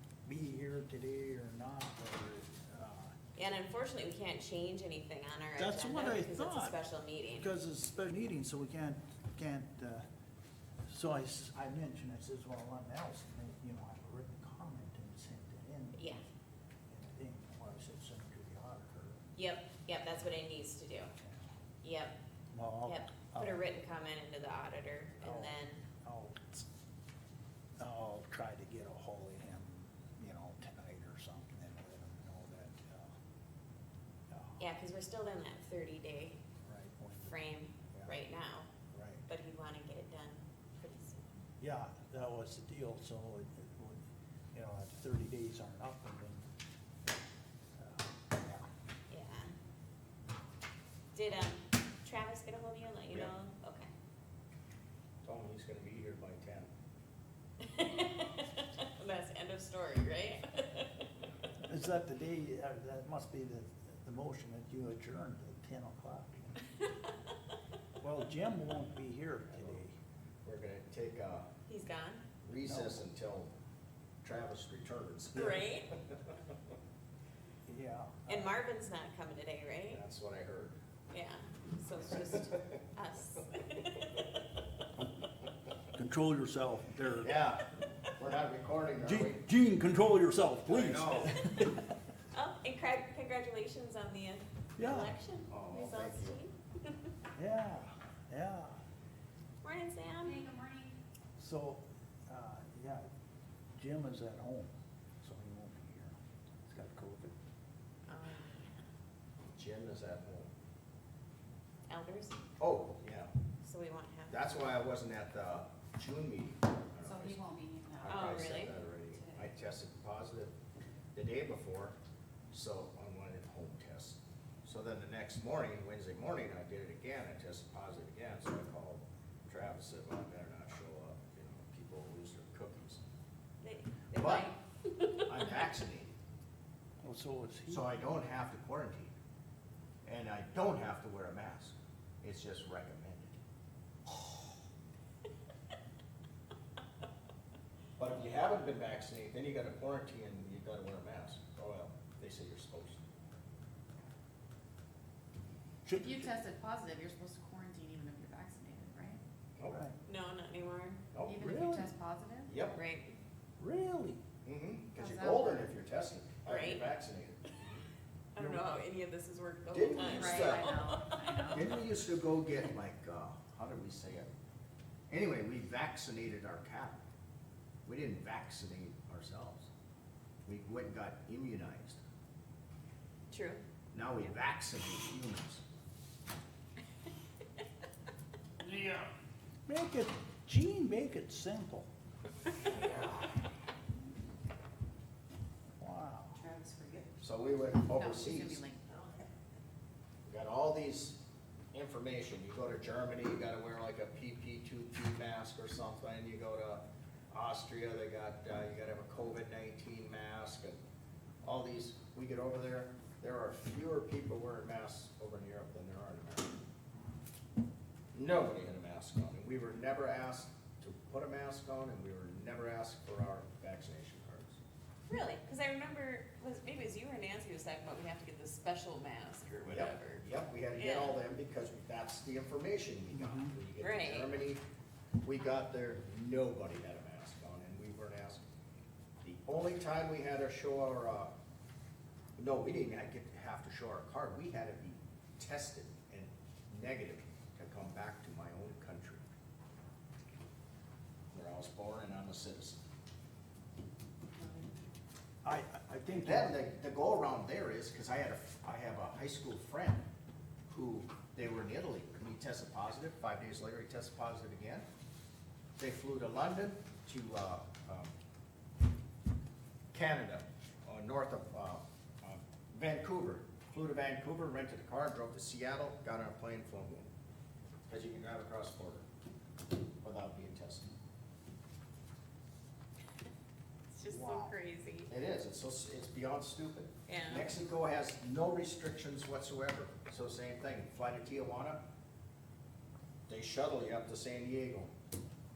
be here today or not, or, uh, And unfortunately, we can't change anything on our That's what agenda I because it's a thought. special meeting. because it's a special meeting, so we can't, can't, uh, so I, s- I mentioned, I says, well, what else, and they, you know, I have written comment and sent it in. Yeah, And I think, well, I said, send it to the auditor. yep, yep, that's what it needs to do. Yep, Well, yep. I'll, Put a written comment into the auditor Oh. and then, I'll, I'll try to get a hold of him, you know, tonight or something, and let him know that, uh, uh, yeah, because we're still in that thirty day Right. when the- frame yeah, right now, Right. but we want to get it done pretty soon. Yeah, that was the deal, so it, it would, you know, if thirty days aren't up, and then, uh, yeah. Yeah. Did, um, Travis get a hold of you and let you Yeah. know? Tell him he's gonna be here by ten. Okay. That's end of story, right? Is that the day, uh, that must be the, the motion that you adjourned at ten o'clock? Well, Jim won't be here today. We're gonna take a He's gone, recess until Travis returns. right? Yeah. And Marvin's not coming today, right? That's what I heard. Yeah, so it's just us. Control yourself there. Yeah, we're not recording, are we? Gene, Gene, control yourself, please. No. Oh, and cra- congratulations on the uh, Yeah. election Oh, thank results, you. Gene. Yeah, yeah, Morning, Sam. Good morning. so, uh, yeah, Jim is at home, so he won't be here. He's got COVID. Um, Jim is at home. Elders, Oh, yeah, so we won't have. that's why I wasn't at the June meeting. I don't So know he if I- won't be here I now. Oh, probably said really? that already. I tested positive the day before, so on one of the home tests. So then the next morning, Wednesday morning, I did it again, I tested positive again, so I called Travis, said, well, I better not show up, you know, people lose their cookies. They, they But- might. I'm vaccinated, Well, Oh, so is he. so I don't have to quarantine, and I don't have to wear a mask, it's just recommended. But if you haven't been vaccinated, then you gotta quarantine and you gotta wear a mask, oh well, they say you're supposed to. Should- If you tested positive, you're supposed to quarantine even if you're vaccinated, right? Nope, Right. No, not anymore. nope, Even if you really? test positive? Oh, yep, Right. Really? mm-hmm, cause How's you're that golden work? if you're tested, or if you're Right. vaccinated. I don't know how any of this has worked the whole Didn't time. you Right, So- I know, I know. Didn't we used to go get like, uh, how did we say it? Anyway, we vaccinated our cattle. We didn't vaccinate ourselves. We went and got immunized. True. Now we vaccinate humans. Make it, Gene, make it simple. Wow. Travis, forget. So we went No, he's gonna be overseas, like, We got all these information. You go to Germany, you gotta wear like a PP two P mask or something. You go to Austria, they got, uh, you gotta have a COVID nineteen mask and all these. We get over there, there are fewer people wearing masks over in Europe than there are in America. Nobody had a mask on, and we were never asked to put a mask on, and we were never asked for our vaccination cards. Really? Because I remember, was, maybe it was you or Nancy was talking about we have to get this special mask or whatever. Yep, Yep, we had to get all them because that's the information we got. When you get Right. to Germany, we got there, nobody had a mask on and we weren't asked. The only time we had to show our, uh, no, we didn't have get- have to show our card, we had to be tested and negative to come back to my own country. Where I was born and I'm a citizen. I, I- I think. Then the, the go around there is, cause I had a, I have a high school friend who, they were in Italy, and he tested positive, five days later he tested positive again. They flew to London, to, uh, um, Canada, uh, north of, uh, uh, Vancouver. Flew to Vancouver, rented a car, drove to Seattle, got on a plane, flew home. Cause you can drive across the border without being tested. It's just so Wow. crazy. It is, it's so, it's beyond stupid. Yeah. Mexico has no restrictions whatsoever, so same thing, fly to Tijuana, they shuttle you up to San Diego. You